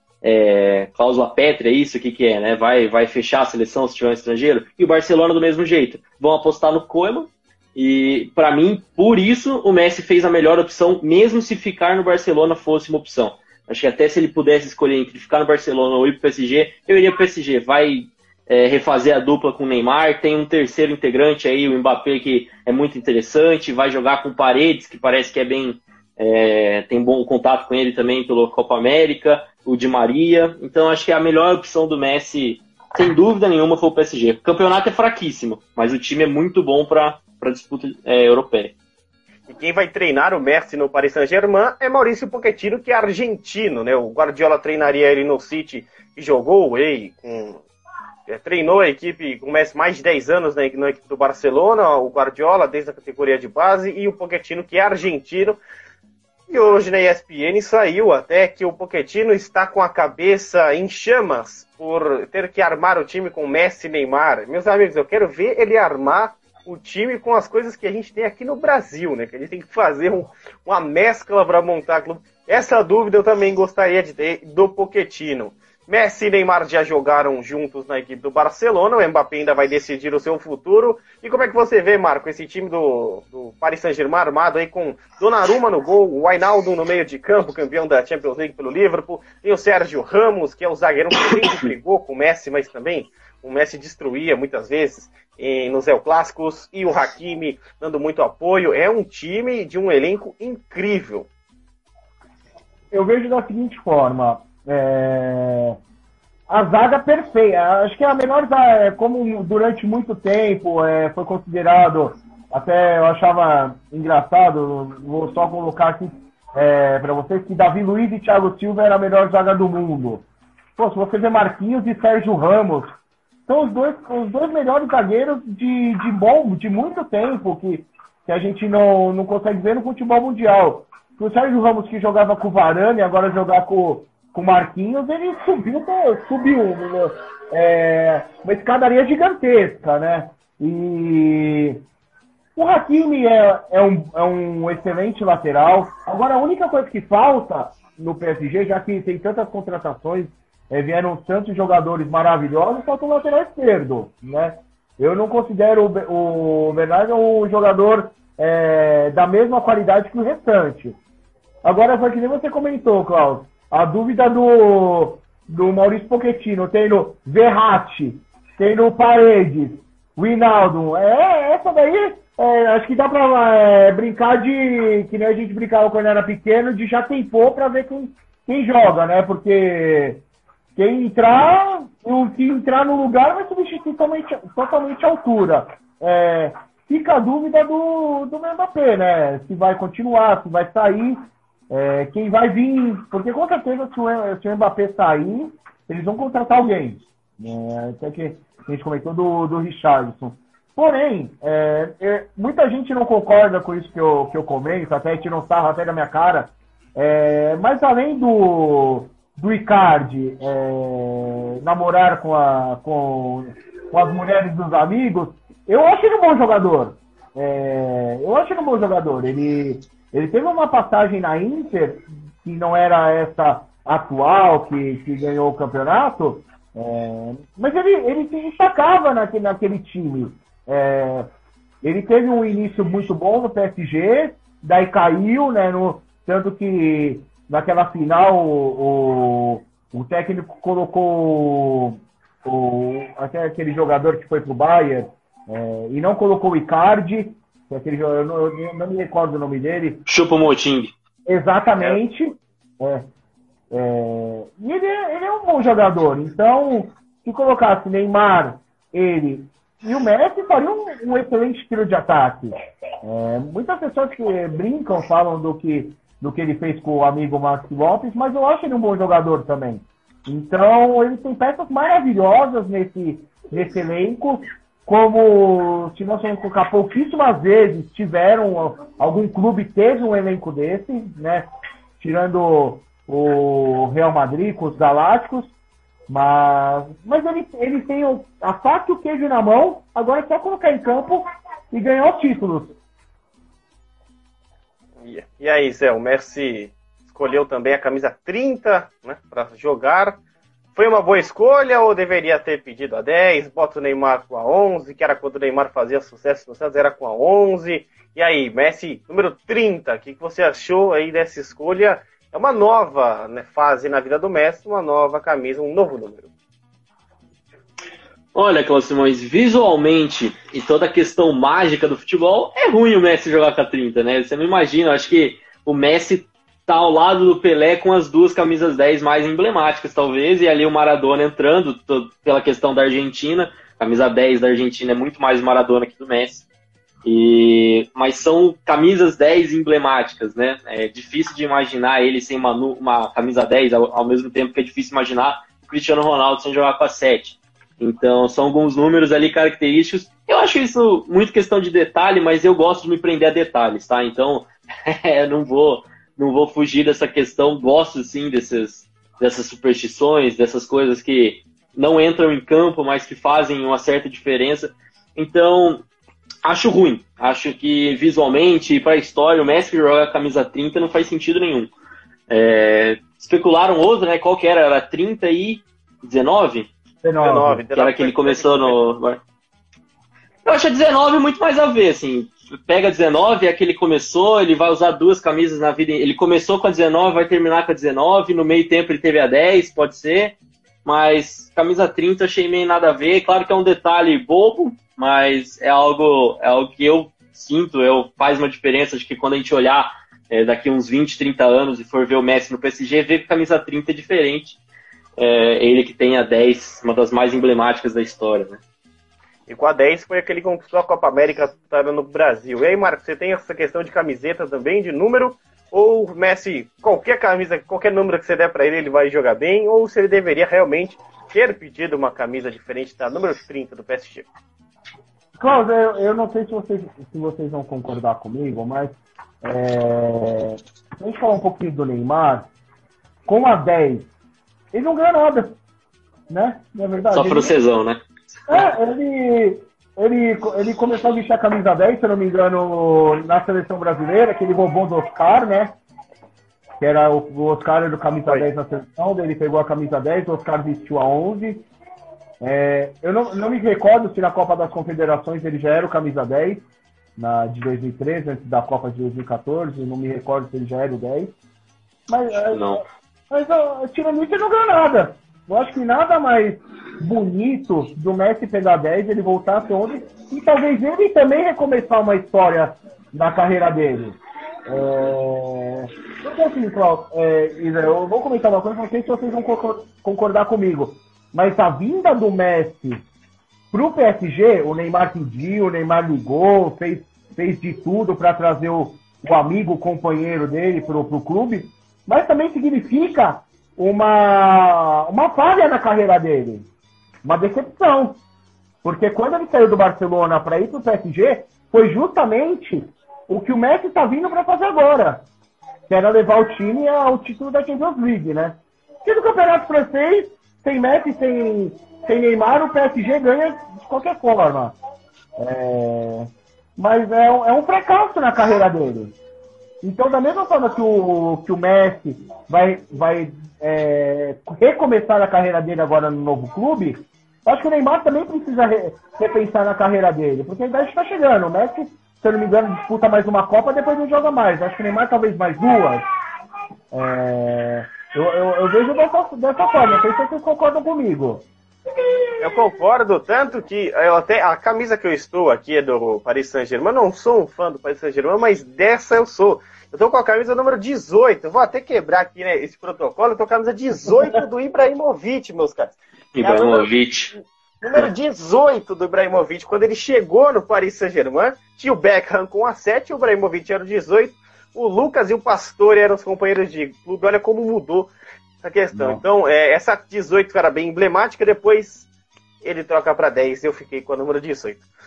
é, cláusula pétrea, isso, o que, que é, né? Vai, vai fechar a seleção se tiver um estrangeiro. E o Barcelona do mesmo jeito. Vão apostar no Koeman. E, para mim, por isso, o Messi fez a melhor opção, mesmo se ficar no Barcelona fosse uma opção. Acho que até se ele pudesse escolher entre ficar no Barcelona ou ir pro PSG, eu iria pro PSG. Vai é, refazer a dupla com o Neymar, tem um terceiro integrante aí, o Mbappé, que é muito interessante, vai jogar com Paredes, que parece que é bem é, tem bom contato com ele também pela Copa América, o Di Maria. Então acho que é a melhor opção do Messi sem dúvida nenhuma, foi o PSG. O campeonato é fraquíssimo, mas o time é muito bom para a disputa é, europeia. E quem vai treinar o Messi no Paris Saint-Germain é Maurício Pochettino, que é argentino, né? O Guardiola treinaria ele no City e jogou aí com é, treinou a equipe com mais de 10 anos na, equipe do Barcelona, o Guardiola desde a categoria de base e o Pochettino que é argentino. E hoje na ESPN saiu até que o Pochettino está com a cabeça em chamas por ter que armar o time com Messi e Neymar. Meus amigos, eu quero ver ele armar o time com as coisas que a gente tem aqui no Brasil, né? Que a gente tem que fazer um, uma mescla para montar clube. Essa dúvida eu também gostaria de ter do Pochettino. Messi e Neymar já jogaram juntos na equipe do Barcelona, o Mbappé ainda vai decidir o seu futuro. E como é que você vê, Marco, esse time do, do Paris Saint-Germain armado aí com Donnarumma no gol, o Wijnaldum no meio de campo, campeão da Champions League pelo Liverpool, tem o Sérgio Ramos, que é o zagueiro que sempre brigou com o Messi, mas também o Messi destruía muitas vezes em, nos El Clássicos, e o Hakimi dando muito apoio. É um time de um elenco incrível. Eu vejo da seguinte forma, é... A zaga perfeita. Acho que é a melhor zaga, é, como durante muito tempo é, foi considerado, até eu achava engraçado, vou só colocar aqui é, para vocês, que Davi Luiz e Thiago Silva era a melhor zaga do mundo. Pô, se você ver Marquinhos e Sérgio Ramos, são os dois, os dois melhores zagueiros de, de bom, de muito tempo, que, que a gente não, não consegue ver no futebol mundial. O Sérgio Ramos que jogava com o Varane, agora jogar com, com o Marquinhos, ele subiu, subiu é, uma escadaria gigantesca, né? E o Hakimi é, é, um, é um excelente lateral. Agora, a única coisa que falta no PSG, já que tem tantas contratações, é, vieram tantos jogadores maravilhosos, falta o lateral esquerdo, né? Eu não considero o, o Bernardo um jogador é, da mesma qualidade que o restante. Agora, foi que nem você comentou, Klaus, a dúvida do, do Maurício Pochettino, tendo Verratti, tendo Paredes, Rinaldo, é, essa daí, é, acho que dá pra é, brincar de, que nem a gente brincava quando era pequeno, de já tempo pra ver quem, quem joga, né? Porque quem entrar, o que entrar no lugar vai substituir totalmente, totalmente a altura. É, fica a dúvida do, do Mbappé, né? Se vai continuar, se vai sair. É, quem vai vir, porque com certeza se o, se o Mbappé sair, eles vão contratar alguém. É, até que a gente comentou do, do Richardson. Porém, é, é, muita gente não concorda com isso que eu, que eu comento, até um sarro até da minha cara. É, mas além do, do Icardi é, namorar com, a, com, com, as mulheres dos amigos, eu acho ele um bom jogador. É, eu acho ele um bom jogador. Ele, ele teve uma passagem na Inter, que não era essa atual, que, que ganhou o campeonato, é, mas ele, ele se destacava naquele, naquele time. É, ele teve um início muito bom no PSG, daí caiu, né? No, tanto que naquela final o, o técnico colocou o, até aquele jogador que foi pro Bayern é, e não colocou o Icardi, que é aquele eu não, eu não me recordo o nome dele. Chupa Moting. Exatamente. É. É, e ele é, ele é um bom jogador. Então, se colocasse Neymar, ele e o Messi faria um, um excelente estilo de ataque. É, muitas pessoas que brincam falam do que, do que ele fez com o amigo Max Lopes, mas eu acho ele um bom jogador também. Então, ele tem peças maravilhosas nesse, nesse elenco como se nós colocar pouquíssimas vezes tiveram algum clube teve um elenco desse, né? Tirando o Real Madrid com os Galácticos, mas, mas ele, ele tem a faca e o queijo na mão, agora é só colocar em campo e ganhar os títulos. E aí, Zé, o Messi escolheu também a camisa 30 né, para jogar foi uma boa escolha ou deveria ter pedido a 10? Bota o Neymar com a 11, que era quando o Neymar fazia sucesso no Santos, era com a 11. E aí, Messi, número 30, o que, que você achou aí dessa escolha? É uma nova né, fase na vida do Messi, uma nova camisa, um novo número. Olha, Cláudio Simões, visualmente e toda a questão mágica do futebol, é ruim o Messi jogar com a 30, né? Você não imagina, acho que o Messi tá ao lado do Pelé com as duas camisas 10 mais emblemáticas, talvez, e ali o Maradona entrando pela questão da Argentina. camisa 10 da Argentina é muito mais Maradona que do Messi. E, mas são camisas 10 emblemáticas, né? É difícil de imaginar ele sem uma, uma camisa 10, ao, ao, mesmo tempo que é difícil imaginar o Cristiano Ronaldo sem jogar com a 7. Então, são alguns números ali característicos. Eu acho isso muito questão de detalhe, mas eu gosto de me prender a detalhes, tá? Então, é, não vou não vou fugir dessa questão. Gosto, sim, desses, dessas superstições, dessas coisas que não entram em campo, mas que fazem uma certa diferença. Então, acho ruim. Acho que visualmente e para a história, o Messi joga a camisa 30 não faz sentido nenhum. É, especularam outro, né? Qual que era? Era 30 e 19? 19. Que era que ele começou no. Eu acho a 19 muito mais a ver, assim. Pega 19, é que ele começou, ele vai usar duas camisas na vida. Ele começou com a 19, vai terminar com a 19, no meio tempo ele teve a 10, pode ser. Mas camisa 30 achei meio nada a ver. Claro que é um detalhe bobo, mas é algo, é algo que eu sinto, eu, faz uma diferença de que quando a gente olhar é, daqui uns 20, 30 anos e for ver o Messi no PSG, ver que camisa 30 é diferente. É, ele que tem a 10, uma das mais emblemáticas da história, né? E com a 10 foi aquele que conquistou a Copa América estava no Brasil. E aí, Marcos, você tem essa questão de camiseta também, de número? Ou o Messi, qualquer camisa, qualquer número que você der para ele, ele vai jogar bem? Ou se ele deveria realmente ter pedido uma camisa diferente da número 30 do PSG? Klaus, eu, eu não sei se vocês, se vocês vão concordar comigo, mas é, a gente falar um pouquinho do Neymar, com a 10, ele não ganha nada, né? Na é verdade. Só francesão, né? É, ele, ele, ele começou a vestir a camisa 10, se eu não me engano, na seleção brasileira, aquele bobão do Oscar, né? Que era o, o Oscar era do camisa Oi. 10 na seleção, daí ele pegou a camisa 10, o Oscar vestiu a 11. É, eu não, não me recordo se na Copa das Confederações ele já era o camisa 10, na, de 2013, antes da Copa de 2014, não me recordo se ele já era o 10. Mas, é, não. Mas isso, ele não ganhou nada. Eu acho que nada mais bonito do Messi pegar 10, ele voltar a ser 11 e talvez ele também recomeçar uma história da carreira dele. É... Porque assim, Cláudio, é, eu vou comentar uma coisa, não sei se vocês vão concordar comigo, mas a vinda do Messi pro PSG, o Neymar pediu, o Neymar ligou, fez, fez de tudo para trazer o, o amigo, o companheiro dele pro, pro clube, mas também significa uma, uma falha na carreira dele. Uma decepção. Porque quando ele saiu do Barcelona para ir para o PSG, foi justamente o que o Messi está vindo para fazer agora. Que era levar o time ao título da Champions League, né? E no Campeonato Francês, sem Messi, sem, sem Neymar, o PSG ganha de qualquer forma. É... Mas é é um fracasso na carreira dele. Então, da mesma forma que o, que o Messi vai, vai é, recomeçar a carreira dele agora no novo clube, acho que o Neymar também precisa re, repensar na carreira dele, porque a idade está chegando. O Messi, se eu não me engano, disputa mais uma Copa, depois não joga mais. Acho que o Neymar talvez mais duas. É, eu, eu, eu, vejo dessa, dessa forma, não sei se vocês concordam comigo. Eu concordo, tanto que eu até a camisa que eu estou aqui é do Paris Saint-Germain. Não sou um fã do Paris Saint-Germain, mas dessa eu sou. Eu tô com a camisa número 18. vou até quebrar aqui né, esse protocolo. Eu tô com a camisa 18 do Ibrahimovic, meus caras. Ibrahimovic. É número 18 do Ibrahimovic. Quando ele chegou no Paris Saint-Germain, tinha o Beckham com a 7, o Ibrahimovic era o 18. O Lucas e o Pastor eram os companheiros de clube. Olha como mudou essa questão. Não. Então, é, essa 18 era bem emblemática. Depois ele troca para 10 e eu fiquei com a número 18.